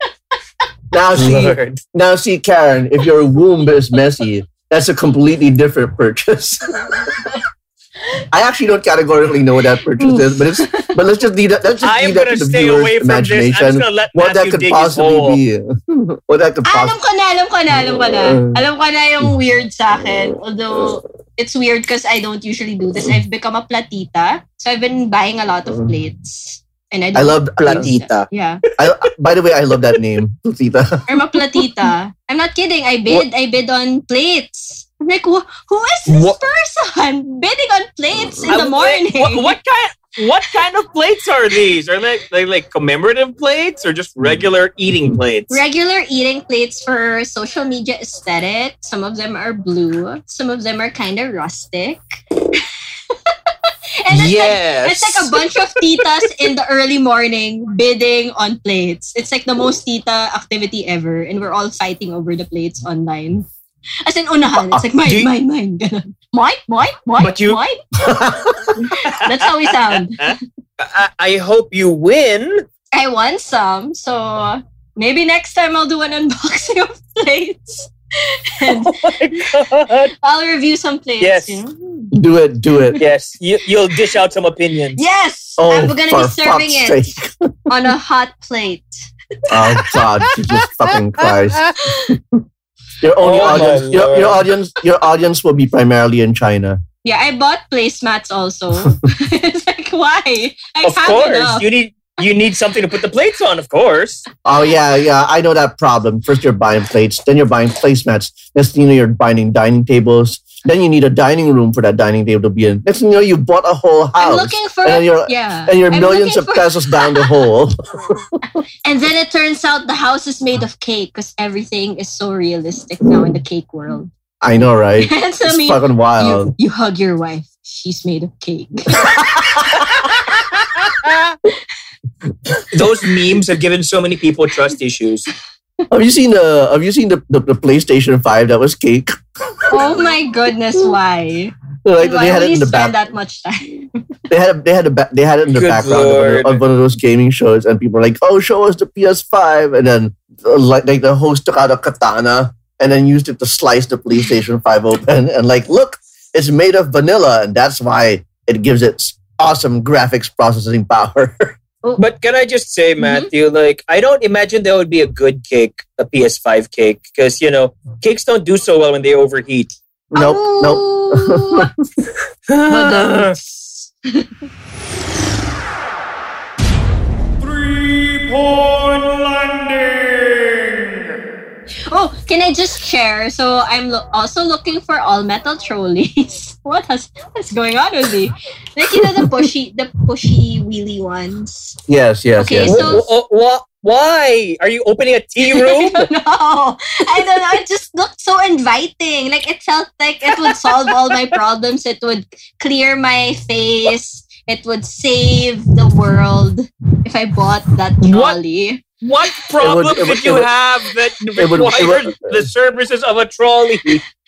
Now see, Lord. now see, Karen, if your womb is messy, that's a completely different purchase. I actually don't categorically know what that purchase is, but it's but let's just leave that. Let's just I am leave that going to to the stay viewer's away from this. I'm imagination. just going to let what that Matthew could dig his hole. possibly be. what that could Ah, Alam possibly. ko na, alam ko na, alam ko na. Alam ko na yung weird sa akin. Although, it's weird because I don't usually do this. I've become a platita. So, I've been buying a lot of plates. And I, I don't- love Platita. Yeah. I, by the way, I love that name, Platita. I'm a platita. I'm not kidding. I bid. I bid on plates. I'm like, wh- who is this What- person bidding on plates in I was the morning? like, What, what kind? What kind of plates are these? Are they, they like commemorative plates or just regular eating plates? Regular eating plates for social media aesthetic. Some of them are blue. Some of them are kind of rustic. and it's like yes. It's like a bunch of titas in the early morning bidding on plates. It's like the most tita activity ever, and we're all fighting over the plates online. As in unahan, it's like mine, Do you- mine, mine, ganun. Mine, mine, mine, But you- mine. That's how we sound. I, I hope you win. I want some, so maybe next time I'll do an unboxing of plates. and Oh my god. I'll review some plates. Yes. you know? do it, do it. Yes, you, you'll dish out some opinions. Yes! Oh, I'm gonna for be serving fuck's it sake. on a hot plate. Oh God, Jesus fucking Christ! Your only Oh, my audience, your, your Lord. audience, your audience will be primarily in China. Yeah, I bought placemats also. it's like, why? I Of have course, enough. you need you need something to put the plates on. Of course. Oh yeah, yeah, I know that problem. First, you're buying plates, then you're buying placemats. Next thing you know, you're buying dining tables. Then you need a dining room for that dining table to be in. Next thing you know, you bought a whole I'm house, looking for and you're yeah. and you're I'm millions looking of for- pesos down the hole. And then it turns out the house is made of cake because everything is so realistic now in the cake world. I know, right? and so I It's mean, fucking wild. you, you hug your wife. She's made of cake. Those memes have given so many people trust issues. Have you seen the Have you seen the, the, the PlayStation Five that was cake? oh my goodness, why? Like why they had it would in you the spend back. that much time? They had they had a ba- they had it in the Good background of one, of, Lord. of one of those gaming shows, and people were like, "Oh, show us the PS5," and then uh, like like the host took out a katana and then used it to slice the PlayStation Five open, and like, look, it's made of vanilla, and that's why it gives it awesome graphics processing power. But can I just say, Matthew, like, I don't imagine there would be a good cake, a PS5 cake, because, you know, cakes don't do so well when they overheat. nope, Oh. nope. nope. Three point landing. Oh, can I just share? So I'm lo- also looking for all metal trolleys. what has what's going on with me? Like you know the pushy the pushy wheelie ones. Yes, yes, Okay, yes. so- Wh- wh- wh- Why? Are you opening a tea I room? don't know. I don't know. It just looked so inviting. Like it felt like it would solve all my problems. It would clear my face. It would save the world if I bought that trolley. what problem it would- did you it would- have that it would- required it would- the services of a trolley?